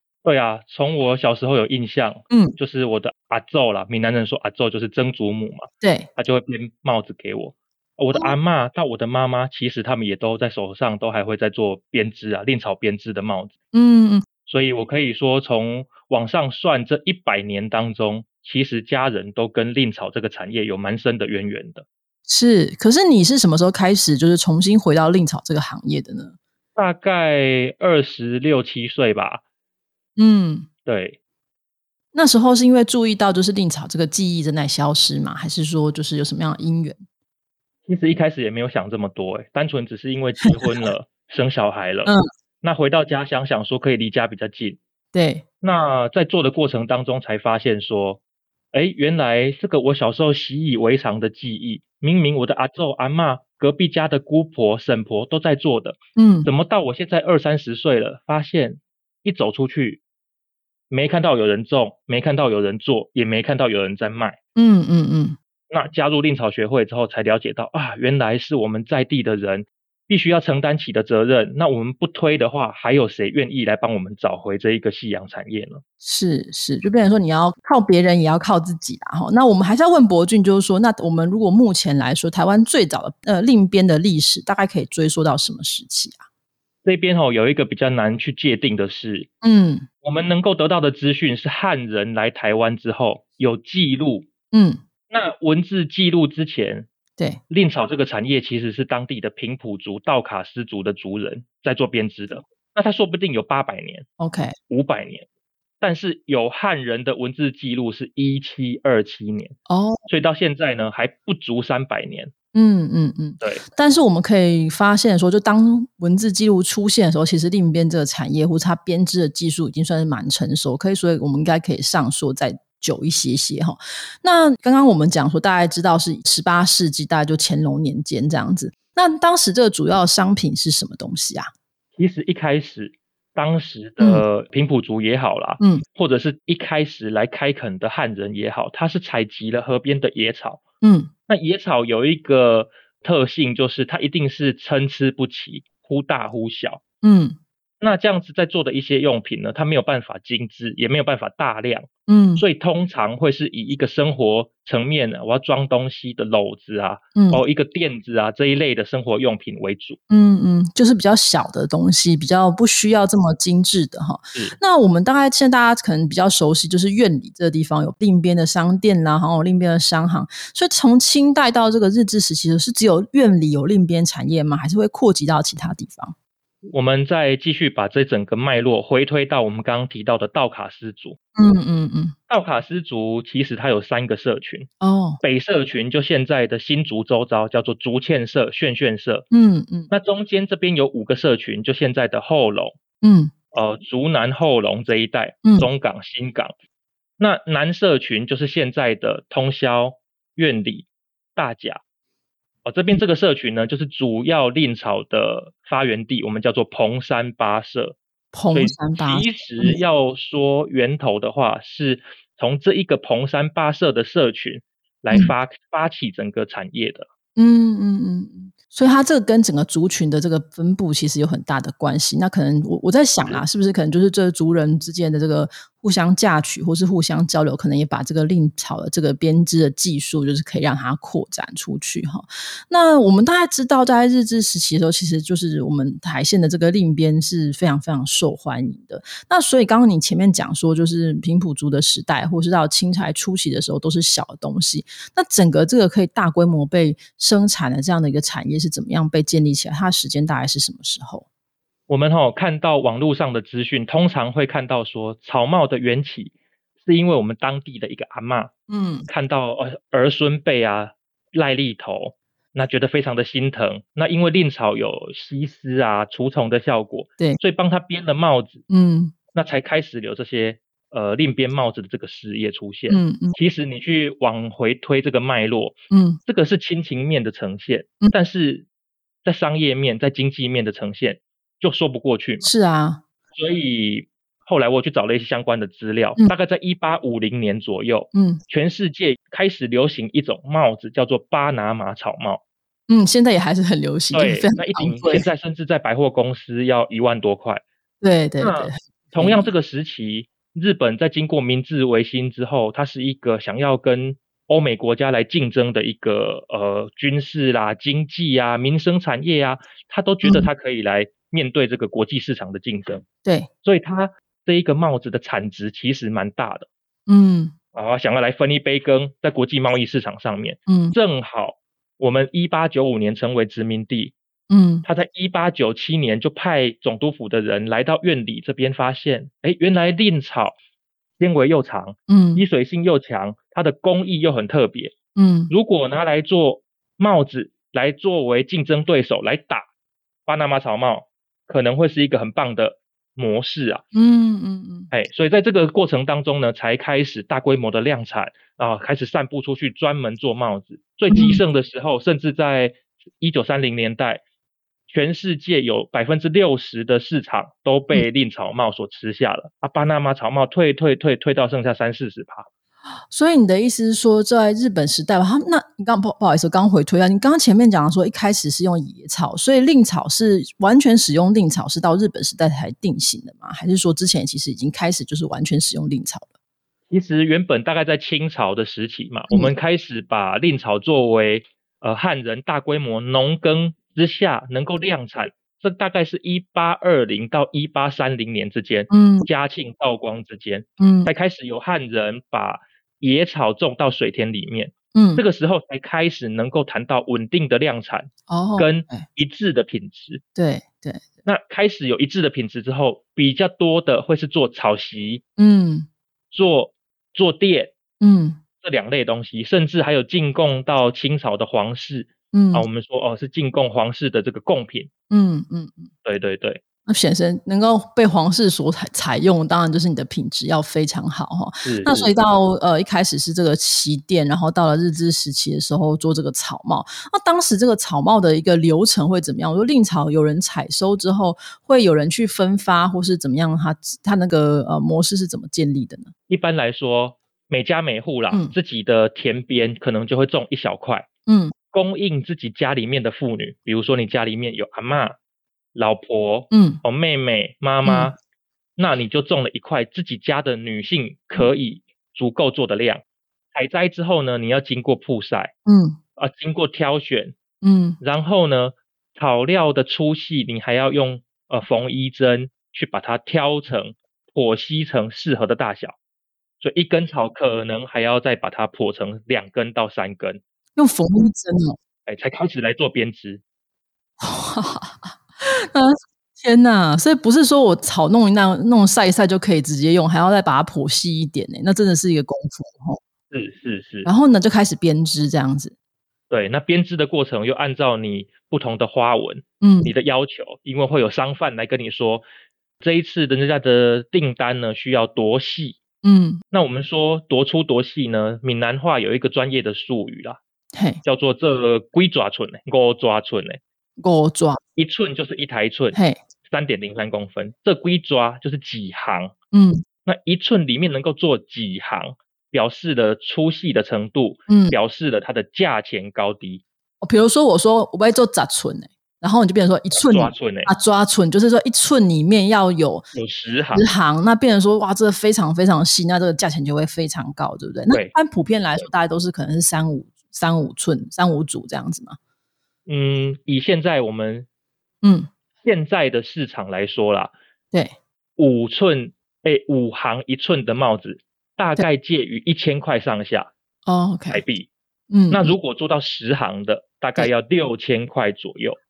对啊，从我小时候有印象，嗯，就是我的阿祖啦，闽南人说阿祖就是曾祖母嘛，对，他就会编帽子给我。我的阿妈到我的妈妈，其实他们也都在手上都还会在做编织啊，令草编织的帽子。嗯嗯，所以我可以说，从往上算这一百年当中，其实家人都跟令草这个产业有蛮深的渊源的。是，可是你是什么时候开始就是重新回到令草这个行业的呢？大概二十六七岁吧。嗯，对。那时候是因为注意到就是令草这个记忆正在消失嘛，还是说就是有什么样的因缘？其实一开始也没有想这么多，哎，单纯只是因为结婚了，生小孩了。嗯。那回到家想想说可以离家比较近。对。那在做的过程当中才发现说，哎，原来这个我小时候习以为常的记忆，明明我的阿祖阿妈、隔壁家的姑婆婶婆都在做的，嗯，怎么到我现在二三十岁了，发现一走出去。没看到有人种，没看到有人做，也没看到有人在卖。嗯嗯嗯。那加入令草学会之后，才了解到啊，原来是我们在地的人必须要承担起的责任。那我们不推的话，还有谁愿意来帮我们找回这一个夕阳产业呢？是是，就变成说你要靠别人，也要靠自己啦。哈，那我们还是要问博俊，就是说，那我们如果目前来说，台湾最早的呃令编的历史，大概可以追溯到什么时期啊？这边哦，有一个比较难去界定的是，嗯，我们能够得到的资讯是汉人来台湾之后有记录，嗯，那文字记录之前，对，令草这个产业其实是当地的平埔族、道卡斯族的族人在做编织的，那他说不定有八百年，OK，五百年，但是有汉人的文字记录是一七二七年，哦，所以到现在呢还不足三百年。嗯嗯嗯，对。但是我们可以发现说，就当文字记录出现的时候，其实另一边这个产业或者它编织的技术已经算是蛮成熟，可以说我们应该可以上说再久一些些哈。那刚刚我们讲说，大概知道是十八世纪，大概就乾隆年间这样子。那当时这个主要商品是什么东西啊？其实一开始，当时的平埔族也好啦，嗯，或者是一开始来开垦的汉人也好，他是采集了河边的野草，嗯。那野草有一个特性，就是它一定是参差不齐，忽大忽小。嗯。那这样子在做的一些用品呢，它没有办法精致，也没有办法大量，嗯，所以通常会是以一个生活层面的，我要装东西的篓子啊，嗯，哦，一个垫子啊这一类的生活用品为主，嗯嗯，就是比较小的东西，比较不需要这么精致的哈。那我们大概现在大家可能比较熟悉，就是院里这个地方有另边的商店啦，然后另边的商行，所以从清代到这个日治时期，是只有院里有另边产业吗？还是会扩及到其他地方？我们再继续把这整个脉络回推到我们刚刚提到的道卡斯族。嗯嗯嗯，道卡斯族其实它有三个社群。哦，北社群就现在的新竹周遭叫做竹堑社、炫炫社。嗯嗯，那中间这边有五个社群，就现在的后龙。嗯，呃，竹南后龙这一带，中港、新港。那南社群就是现在的通宵、院里、大甲。哦，这边这个社群呢，就是主要令草的发源地，我们叫做蓬山八社。蓬山八，其实要说源头的话，是从这一个蓬山八社的社群来发发起整个产业的。嗯嗯嗯嗯，所以它这个跟整个族群的这个分布其实有很大的关系。那可能我我在想啊，是不是可能就是这族人之间的这个。互相嫁娶或是互相交流，可能也把这个令草的这个编织的技术，就是可以让它扩展出去哈。那我们大概知道，在日治时期的时候，其实就是我们台县的这个令编是非常非常受欢迎的。那所以刚刚你前面讲说，就是平埔族的时代，或是到清朝初期的时候，都是小的东西。那整个这个可以大规模被生产的这样的一个产业是怎么样被建立起来？它的时间大概是什么时候？我们哈看到网络上的资讯，通常会看到说草帽的缘起是因为我们当地的一个阿妈，嗯，看到儿儿孙辈啊赖痢头，那觉得非常的心疼。那因为令草有吸湿啊除虫的效果，对，所以帮他编了帽子，嗯，那才开始有这些呃另编帽子的这个事业出现。嗯嗯，其实你去往回推这个脉络，嗯，这个是亲情面的呈现，但是在商业面、在经济面的呈现就说不过去嘛。是啊，所以。后来我去找了一些相关的资料，大概在一八五零年左右，嗯，全世界开始流行一种帽子，叫做巴拿马草帽。嗯，现在也还是很流行，对，那一顶现在甚至在百货公司要一万多块。对对对。同样这个时期，日本在经过明治维新之后，它是一个想要跟欧美国家来竞争的一个呃军事啦、经济啊、民生产业啊，他都觉得他可以来面对这个国际市场的竞争。对，所以它。这一个帽子的产值其实蛮大的，嗯，啊，想要来分一杯羹，在国际贸易市场上面，嗯，正好我们一八九五年成为殖民地，嗯，他在一八九七年就派总督府的人来到院里这边，发现，哎，原来令草纤维又长，嗯，吸水性又强，它的工艺又很特别，嗯，如果拿来做帽子，来作为竞争对手来打巴拿马草帽，可能会是一个很棒的。模式啊，嗯嗯嗯，哎，所以在这个过程当中呢，才开始大规模的量产啊，开始散布出去，专门做帽子。最极盛的时候，甚至在一九三零年代，全世界有百分之六十的市场都被令草帽所吃下了啊，巴拿马草帽退退退退到剩下三四十趴。所以你的意思是说，在日本时代吧，他那你刚不不好意思，刚回推啊，你刚刚前面讲说一开始是用野草，所以令草是完全使用令草是到日本时代才定型的吗？还是说之前其实已经开始就是完全使用令草了？其实原本大概在清朝的时期嘛，我们开始把令草作为呃汉人大规模农耕之下能够量产，这大概是一八二零到一八三零年之间，嗯，嘉庆道光之间，嗯，才开始有汉人把野草种到水田里面，嗯，这个时候才开始能够谈到稳定的量产哦，跟一致的品质。对对，那开始有一致的品质之后，比较多的会是做草席，嗯，做做垫，嗯，这两类东西，甚至还有进贡到清朝的皇室，嗯，啊，我们说哦是进贡皇室的这个贡品，嗯嗯嗯，对对对。那显身能够被皇室所采采用，当然就是你的品质要非常好哈。那所以到呃一开始是这个旗垫，然后到了日治时期的时候做这个草帽。那当时这个草帽的一个流程会怎么样？说令草有人采收之后，会有人去分发，或是怎么样？它它那个呃模式是怎么建立的呢？一般来说，每家每户啦，自己的田边可能就会种一小块，嗯，供应自己家里面的妇女，比如说你家里面有阿妈。老婆，嗯，哦，妹妹，妈妈，那你就种了一块自己家的女性可以足够做的量。采摘之后呢，你要经过曝晒，嗯，啊，经过挑选，嗯，然后呢，草料的粗细你还要用呃缝衣针去把它挑成剖析成适合的大小。所以一根草可能还要再把它剖成两根到三根，用缝衣针哦，哎，才开始来做编织。啊 天哪！所以不是说我草弄一那弄晒一晒就可以直接用，还要再把它剖细一点呢。那真的是一个功夫哦。是是是。然后呢，就开始编织这样子。对，那编织的过程又按照你不同的花纹，嗯，你的要求，因为会有商贩来跟你说，这一次人家的订单呢需要多细，嗯，那我们说多粗多细呢？闽南话有一个专业的术语啦，嘿，叫做这龟爪寸呢，五爪寸呢。五抓一寸就是一台寸，嘿，三点零三公分。这龟抓就是几行，嗯，那一寸里面能够做几行，表示的粗细的程度，嗯，表示了它的价钱高低。哦，比如说我说我会做扎寸诶，然后你就变成说一寸抓寸诶，啊抓寸就是说一寸里面要有有十行，十行，那变成说哇，这个非常非常细，那这个价钱就会非常高，对不对？那按普遍来说，大家都是可能是三五三五寸、三五组这样子嘛。嗯，以现在我们嗯现在的市场来说啦，对，五寸哎五行一寸的帽子，大概介于一千块上下哦台币。嗯，那如果做到十行的，大概要六千块左右。